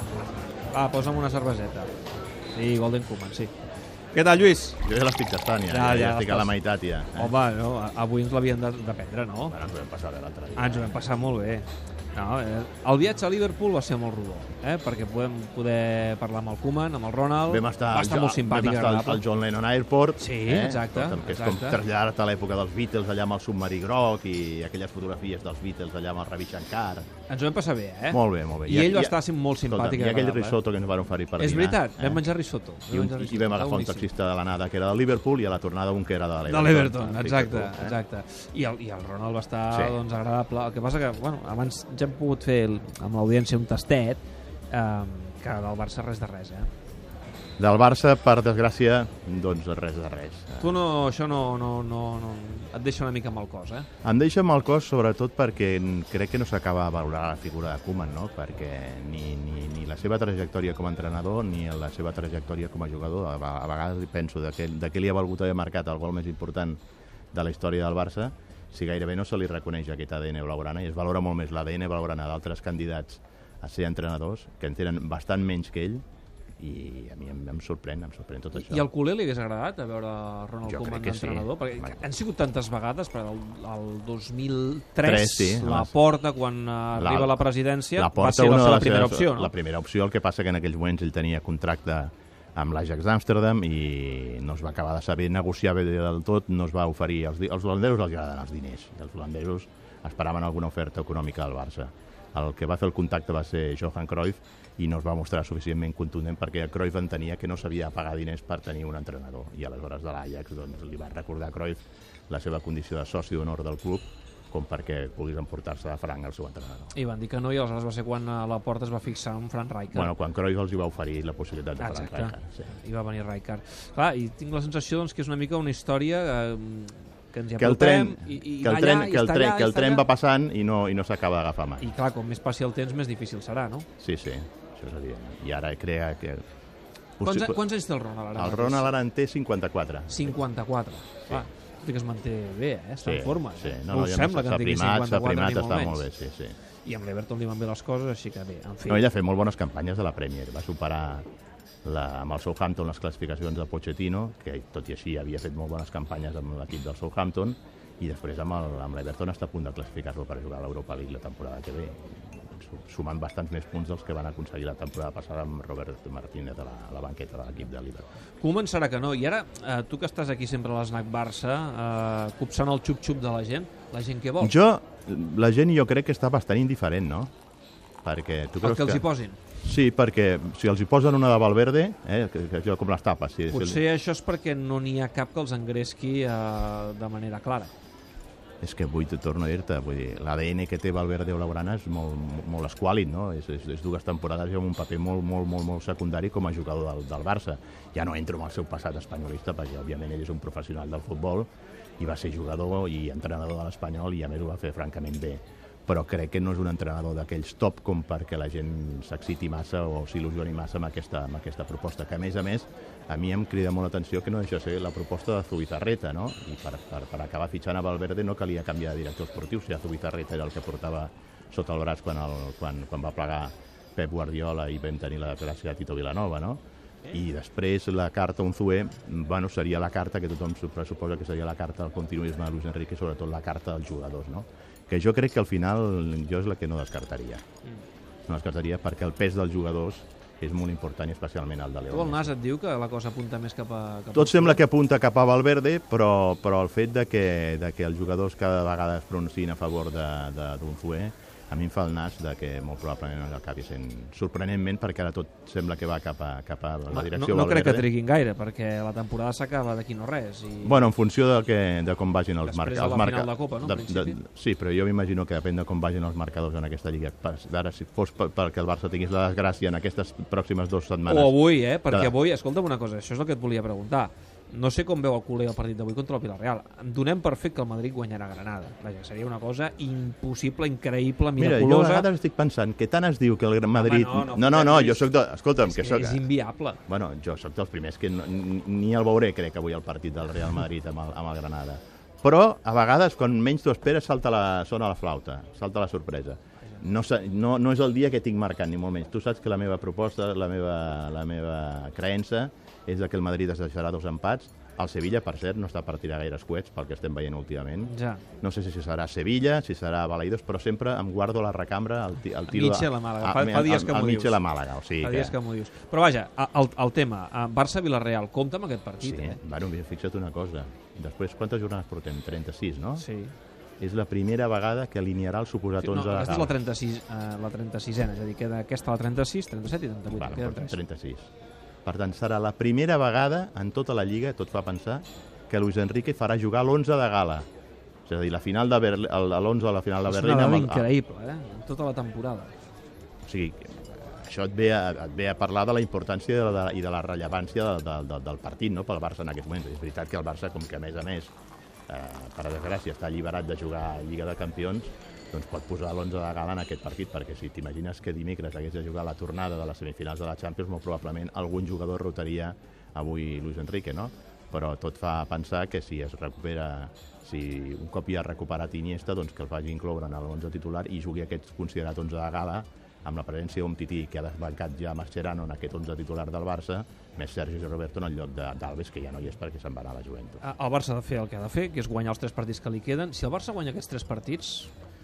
Va, posa'm una cerveseta. Sí, Golden Koeman, sí. Què tal, Lluís? Jo ja l'estic tastant, Ja, ja. Ja, ja, ja, Oh. estic a pues- la meitat, ja. Eh? Home, no, avui ens l'havíem de, de prendre, no? Bueno, ens ho vam passar bé l'altre dia. Ah, ens ho vam passar molt bé. No, eh, el viatge a Liverpool va ser molt rodó, eh? perquè podem poder parlar amb el Koeman, amb el Ronald, Vam estar, va estar molt simpàtic. Vam estar al, agradable. al John Lennon Airport. Sí, exacte, Escolta'm, Que és com exacte. traslladar-te a l'època dels Beatles allà amb el submarí groc i aquelles fotografies dels Beatles allà amb el Ravi Shankar. Ens ho vam passar bé, eh? Molt bé, molt bé. I, ell va estar sim- molt simpàtic. Escolta'm, I aquell agradable, eh? risotto que ens van oferir per És dinar. eh? veritat, vam menjar risotto. vam I, un, menjar I risotto, vam està agafar un boníssim. taxista de l'anada que era de Liverpool i a la tornada un que era de de l'Everton. l'Everton, Ah, exacte, fixa't tu, eh? exacte. I el, I el Ronald va estar Sí. doncs, agradable. El que passa que, bueno, abans ja hem pogut fer el- amb l'audiència un tastet, eh, que del Barça res de res, eh? Del Barça, per desgràcia, doncs res de res. Eh? Tu no, això no, no, no, no, et deixa una mica amb el cos, eh? Em deixa amb el cos sobretot perquè n- crec que no s'acaba de valorar la figura de Koeman, no? perquè ni, ni, ni la seva trajectòria com a entrenador ni la seva trajectòria com a jugador, a, ve- a vegades hi penso de què, de què li ha valgut haver marcat el gol més important de la història del Barça, si gairebé no se li reconeix aquest ADN blaugrana i es valora molt més l'ADN blaugrana d'altres candidats a ser entrenadors que en tenen bastant menys que ell i a mi em, em sorprèn, em sorprèn tot això. I al culer li hagués agradat a veure Ronald Jo Koeman crec que sí. d'entrenador? Perquè Home. han sigut tantes vegades, però el, el 2003, Tres, sí, la les- porta, quan eh, arriba a la presidència, la porta, va ser la una de seva les primera seves- opció, no? La primera opció, el que passa que en aquells moments ell tenia contracte amb l'Ajax d'Amsterdam i no es va acabar de saber negociar bé del tot, no es va oferir... Els, di- als holandesos els agraden els diners, i els holandesos esperaven alguna oferta econòmica del Barça. El que va fer el contacte va ser Johan Cruyff i no es va mostrar suficientment contundent perquè el Cruyff entenia que no s'havia de pagar diners per tenir un entrenador i aleshores de l'Ajax doncs, li va recordar a Cruyff la seva condició de soci d'honor del club com perquè pogués emportar-se de franc el seu entrenador. I van dir que no, i aleshores va ser quan a la porta es va fixar en Fran Rijkaard. Bueno, quan Cruyff els hi va oferir la possibilitat de Ah, parar exacte. Rijkaard, sí. I va venir Rijkaard. Clar, i tinc la sensació doncs, que és una mica una història eh, que ens hi Que el apropem tren, i, i que el va tren, allà, i que el està tren, allà, que i el està tren allà. va passant i no, i no s'acaba d'agafar mai. I clar, com més passi el temps, més difícil serà, no? Sí, sí, això és evident. I ara crea que... Quants, Possi- quants anys té el Ronald ara? El mateix? Ronald ara en té 54. 54. Sí. Ah, tot i que es manté bé, eh? està en forma. Sí. eh? No, no, us ja sembla que s'ha en tingui primat, 54 s'ha primat, ni molt està menys. molt bé, sí, sí. I amb l'Everton li van bé les coses, així que bé, en fi. No, ell ha fet molt bones campanyes de la Premier. Va superar la, amb el Southampton les classificacions de Pochettino, que tot i així havia fet molt bones campanyes amb l'equip del Southampton, i després amb el- amb l'Everton està a punt de classificar-lo per jugar a l'Europa League la temporada que ve, su- sumant bastants més punts dels que van aconseguir la temporada passada amb Robert Martínez a la, a la banqueta de l'equip de Liverpool. Començarà que no. I ara, eh, tu que estàs aquí sempre a l'esnac Barça, eh, copsant el xup-xup de la gent, la gent què vol? Jo, la gent jo crec que està bastant indiferent, no? Perquè tu el creus que els hi posin. Sí, perquè si els hi posen una de Valverde, eh, que, que, allò com les tapes... Si, si- Potser això és perquè no n'hi ha cap que els engresqui eh, de manera clara. És que avui te torno a dir-te, vull dir, l'ADN que té Valverde Blaugrana és molt, molt esquàlid, no? És, és, és dues temporades i amb un paper molt, molt, molt, molt secundari com a jugador del, del Barça. Ja no entro en el seu passat espanyolista, perquè òbviament ell és un professional del futbol i va ser jugador i entrenador de l'Espanyol i a més ho va fer francament bé però crec que no és un entrenador d'aquells top com perquè la gent s'exciti massa o s'il·lusioni massa amb aquesta, amb aquesta proposta, que a més a més a mi em crida molt l'atenció que no deixa de ser la proposta de Zubizarreta, no? I per, per, per acabar fitxant a Valverde no calia canviar de director esportiu, si a Zubizarreta era el que portava sota el braç quan, el, quan, quan va plegar Pep Guardiola i vam tenir la desgràcia de Tito Vilanova, no? I després la carta Unzué, bueno, seria la carta que tothom su- pressuposa que seria la carta del continuisme de Luis Enrique, sobretot la carta dels jugadors, no? Que jo crec que al final jo és la que no descartaria. No descartaria perquè el pes dels jugadors és molt important i especialment el de Tu el León. nas et diu que la cosa apunta més cap a... Cap Tot a... sembla que apunta cap a Valverde, però, però el fet de que, de que els jugadors cada vegada es pronunciïn a favor de- de- d'un fuer, a mi em fa el nas de que molt probablement acabi sent sorprenentment, perquè ara tot sembla que va cap a, cap a la Home, no, direcció no crec Valverde. que triguin gaire, perquè la temporada s'acaba d'aquí no res. I... Bueno, en funció de, que, de com vagin els Després de la marcadors. els final de Copa, no, en principi? sí, però jo m'imagino que depèn de com vagin els marcadors en aquesta lliga. Per- D'ara, si fos per- perquè el Barça tingués la desgràcia en aquestes pròximes dues setmanes... O avui, eh? Perquè Clar. avui, escolta'm una cosa, això és el que et volia preguntar. No sé com veu el culer el partit d'avui contra el Villarreal. Donem per fet que el Madrid guanyarà a Granada. Vaja, seria una cosa impossible, increïble, Mira, jo a miraculosa. vegades estic pensant que tant es diu que el Gran Madrid... no, no, no, no, no, Lluís. jo sóc... De... Escolta'm, és, que sóc... eh. és inviable. Bueno, jo sóc dels primers que no, ni ni el veuré, crec, avui el partit del Real Madrid amb el, amb el Granada. Però, a vegades, quan menys t'ho esperes, salta la, sona la flauta, salta la sorpresa. no, sa- no, no és el dia que tinc marcat, ni molt menys. Tu saps que la meva proposta, la meva, la meva creença, és de que el Madrid es deixarà dos empats. El Sevilla, per cert, no està per tirar gaires coets, pel que estem veient últimament. Ja. No sé si serà Sevilla, si serà Balaidos, però sempre em guardo la recambra al, ti- al tiro... Mitchell a Màlaga. Fa- fa dies que m'ho al, al dius. Mitchell a Màlaga, o sigui Fa que... dies que m'ho dius. Però vaja, a- el, el tema, eh, Barça-Villarreal, compta amb aquest Sí, partit, eh? bueno, mira, fixa't una cosa. Després, quantes jornades portem? 36, no? Sí. És la primera vegada que alinearà el suposat No, 11 de la aquesta és la taula. 36, eh, la 36ena, és a dir, queda aquesta la 36, 37 i 38, Vale, queden portem 3. 36. Per tant, serà la primera vegada en tota la Lliga, tot fa pensar, que Luis Enrique farà jugar l'11 de gala. És a dir, la final de Berlín, l'11 a la final de És Berlín... una dada amb el- increïble, eh? En tota la temporada. O sigui, això et ve a, et ve a parlar de la importància de, de, i de la rellevància de, de, de, del partit no? pel Barça en aquests moments. És veritat que el Barça, com que a més a més, eh, per desgràcia, està alliberat de jugar a Lliga de Campions, doncs pot posar l'11 de gala en aquest partit, perquè si t'imagines que dimecres hagués de jugar la tornada de les semifinals de la Champions, molt probablement algun jugador rotaria avui Luis Enrique, no? Però tot fa pensar que si es recupera si un cop ja ha recuperat Iniesta, doncs que el vagi incloure en l'11 titular i jugui aquest considerat 11 de gala amb la presència d'un tití que ha desbancat ja Mascherano en aquest 11 titular del Barça, més Sergio Roberto en el lloc de- d'Alves, que ja no hi és perquè se'n va anar a la Juventus. Eh, El Barça ha de fer el que ha de fer, que és guanyar els tres partits que li queden. Si el Barça guanya aquests tres partits,